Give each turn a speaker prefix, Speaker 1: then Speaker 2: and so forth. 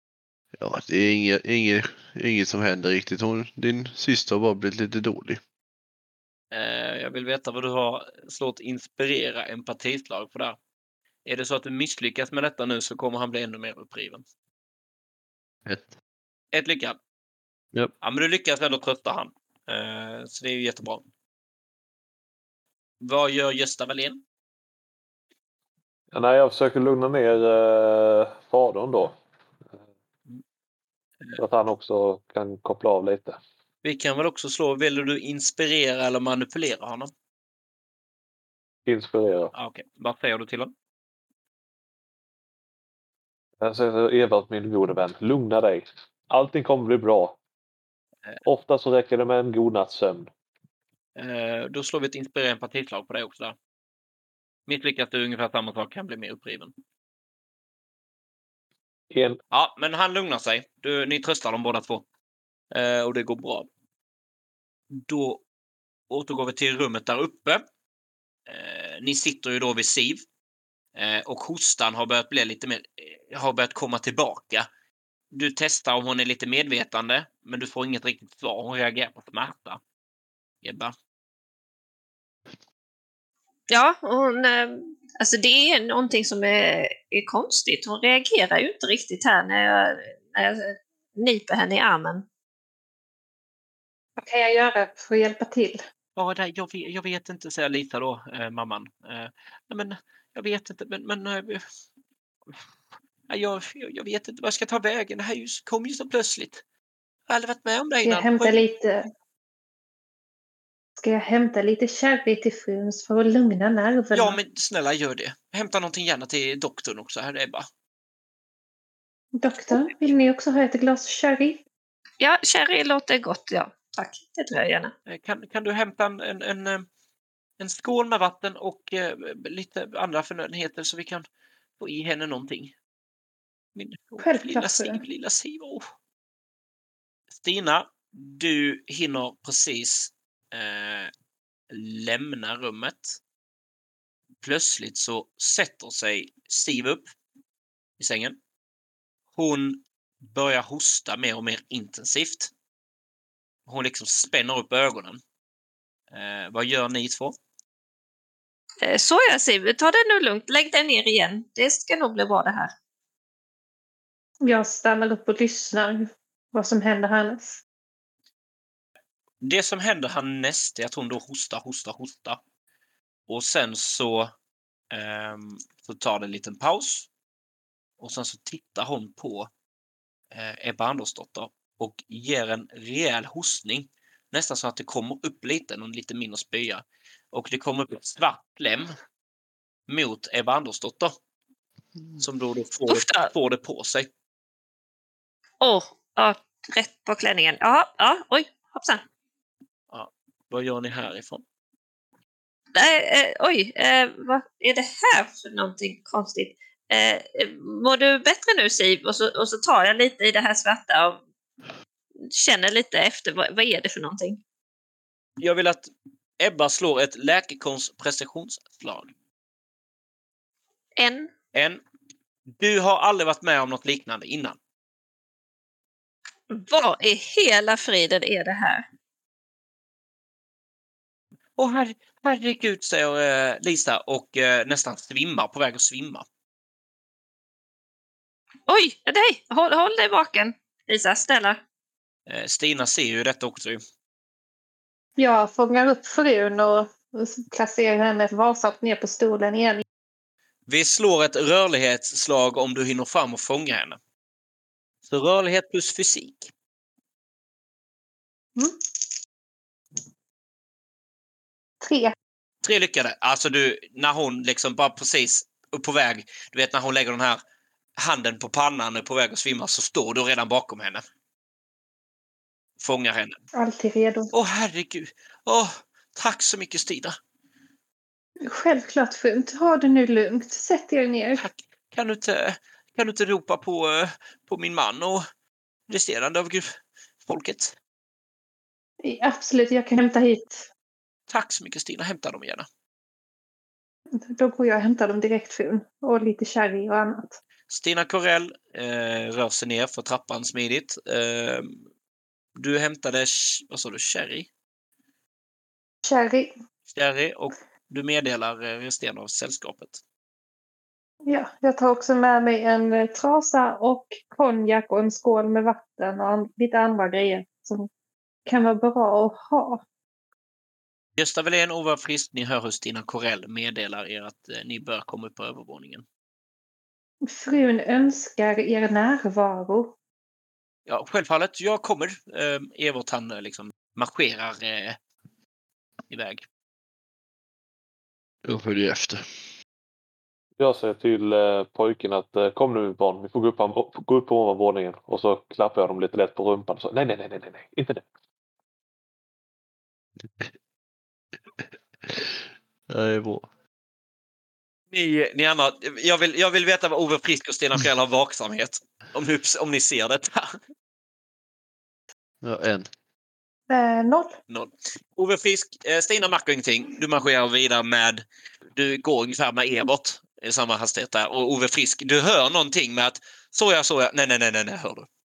Speaker 1: Ja, det är inget, inget, inget som händer riktigt. Hon, din syster har bara blivit lite dålig.
Speaker 2: Eh, jag vill veta vad du har slått inspirera empatislag på där. Är det så att du misslyckas med detta nu så kommer han bli ännu mer uppriven.
Speaker 1: Ett.
Speaker 2: Ett lyckad.
Speaker 1: Japp.
Speaker 2: Ja, men du lyckas ändå trösta han. Eh, så det är ju jättebra. Vad gör Gösta Wallén?
Speaker 3: Ja, nej, jag försöker lugna ner eh, fadern då. Så att han också kan koppla av lite.
Speaker 2: Vi kan väl också slå, vill du inspirera eller manipulera honom?
Speaker 3: Inspirera.
Speaker 2: Ah, Okej, vad säger du till honom?
Speaker 3: Jag säger till Evert, min gode vän, lugna dig. Allting kommer bli bra. Ofta så räcker det med en god natts sömn.
Speaker 2: Eh, då slår vi ett inspirera empatislag på det också där. Misslyckas du ungefär samma sak, kan bli mer uppriven.
Speaker 3: En,
Speaker 2: Ja, men han lugnar sig. Du, ni tröstar dem båda två. Eh, och det går bra. Då återgår vi till rummet där uppe. Eh, ni sitter ju då vid Siv. Eh, och hostan har börjat bli lite mer, eh, har börjat komma tillbaka. Du testar om hon är lite medvetande, men du får inget riktigt svar. Hon reagerar på smärta. Ebba.
Speaker 4: Ja, hon, eh, alltså det är någonting som är, är konstigt. Hon reagerar ju inte riktigt här när jag, när jag nyper henne i armen.
Speaker 5: Vad kan jag göra för att hjälpa till?
Speaker 2: Ja, det, jag, vet, jag vet inte, säger Lisa då, eh, mamman. Eh, nej, men jag vet inte, men... men eh, jag, jag, vet inte vad jag ska ta vägen. Det här ju, kom ju så plötsligt. Jag har aldrig varit med om det
Speaker 5: Ska
Speaker 2: innan.
Speaker 5: jag hämta lite... Ska jag hämta lite sherry till fruns för att lugna nerverna?
Speaker 2: Ja, men snälla gör det. Hämta någonting gärna till doktorn också, här Ebba.
Speaker 5: Doktorn, vill ni också ha ett glas sherry?
Speaker 4: Ja, sherry låter gott, ja. Tack, det tror jag gärna.
Speaker 2: Eh, Kan, kan du hämta en, en, en, eh, en skål med vatten och eh, lite andra förnödenheter så vi kan få i henne någonting? Min,
Speaker 5: Självklart,
Speaker 2: lilla. Siv, lilla Siv. Stina, du hinner precis eh, lämna rummet. Plötsligt så sätter sig Steve upp i sängen. Hon börjar hosta mer och mer intensivt. Hon liksom spänner upp ögonen. Eh, vad gör ni två?
Speaker 4: Eh, Så ja, Siv. Ta det nu lugnt. Lägg dig ner igen. Det ska nog bli bra det här.
Speaker 5: Jag stannar upp och lyssnar vad som händer härnäst.
Speaker 2: Det som händer härnäst är att hon då hostar, hostar, hostar. Och sen så, ehm, så tar det en liten paus. Och sen så tittar hon på eh, Ebba Andersdotter och ger en rejäl hostning. Nästan så att det kommer upp lite, någon lite mindre spya. Och det kommer upp ett svart lem mot Ebba Andersdotter. Som då, då får, det, får det på sig.
Speaker 4: Åh, ja, rätt på klänningen. Ja, ja, oj, hoppsan.
Speaker 2: Vad gör ni härifrån?
Speaker 4: Nej, eh, oj, eh, vad är det här för någonting konstigt? Eh, mår du bättre nu Siv? Och så, och så tar jag lite i det här svarta och känner lite efter. Vad, vad är det för någonting?
Speaker 2: Jag vill att Ebba slår ett läkekonst precisionsslag.
Speaker 4: En?
Speaker 2: En. Du har aldrig varit med om något liknande innan.
Speaker 4: Vad i hela friden är det här?
Speaker 2: Åh herre, herregud, säger eh, Lisa och eh, nästan svimmar, på väg att svimma.
Speaker 4: Oj, nej, håll, håll dig vaken. Lisa, Stella.
Speaker 2: Eh, Stina ser ju detta också.
Speaker 5: Jag fångar upp frun och placerar henne varsamt ner på stolen igen.
Speaker 2: Vi slår ett rörlighetsslag om du hinner fram och fånga henne. Så rörlighet plus fysik.
Speaker 5: Tre.
Speaker 2: Tre lyckade. Alltså du, när hon liksom bara precis på väg, du vet när hon lägger den här handen på pannan och är på väg att svimma så står du redan bakom henne. Fångar henne.
Speaker 5: Alltid redo.
Speaker 2: Åh herregud. Åh, tack så mycket Stina.
Speaker 5: Självklart frun. Ta det nu lugnt. Sätt er ner.
Speaker 2: Tack. Kan du inte, kan du inte ropa på, eh, på min man och resterande av folket?
Speaker 5: Absolut, jag kan hämta hit.
Speaker 2: Tack så mycket Stina, hämta dem gärna.
Speaker 5: Då går jag och hämtar dem direkt frun. Och lite sherry och annat.
Speaker 2: Stina Corell eh, rör sig ner för trappan smidigt. Eh, du hämtade, vad sa du, sherry?
Speaker 5: Sherry.
Speaker 2: Sherry och du meddelar eh, resterande av sällskapet.
Speaker 5: Ja, jag tar också med mig en eh, trasa och konjak och en skål med vatten och lite andra grejer som kan vara bra att ha.
Speaker 2: Gösta Welén, Ova Frisk, ni hör hur Stina Corell meddelar er att eh, ni bör komma upp på övervåningen.
Speaker 5: Frun önskar er närvaro.
Speaker 2: Ja, självfallet. Jag kommer. Eh, Evert han eh, liksom marscherar eh, iväg.
Speaker 1: Jag följer efter.
Speaker 3: Jag säger till eh, pojken att eh, kom nu barn, vi får gå upp, på- gå upp på ovanvåningen. Och så klappar jag dem lite lätt på rumpan. Så, nej, nej, nej, nej, nej, nej, inte det.
Speaker 1: Det är bra.
Speaker 2: Ni, ni andra, jag vill, jag vill veta vad Ove Frisk och Stina Corell har vaksamhet. Om ni, om ni ser detta.
Speaker 1: Ja, en.
Speaker 5: Eh, noll.
Speaker 2: Noll. Ove Frisk, eh, Stina märker ingenting. Du marscherar vidare med, du går ungefär med Evert i samma hastighet där. Och Ove Frisk, du hör någonting med att så såja, så nej, nej, nej, nej, nej, hör du.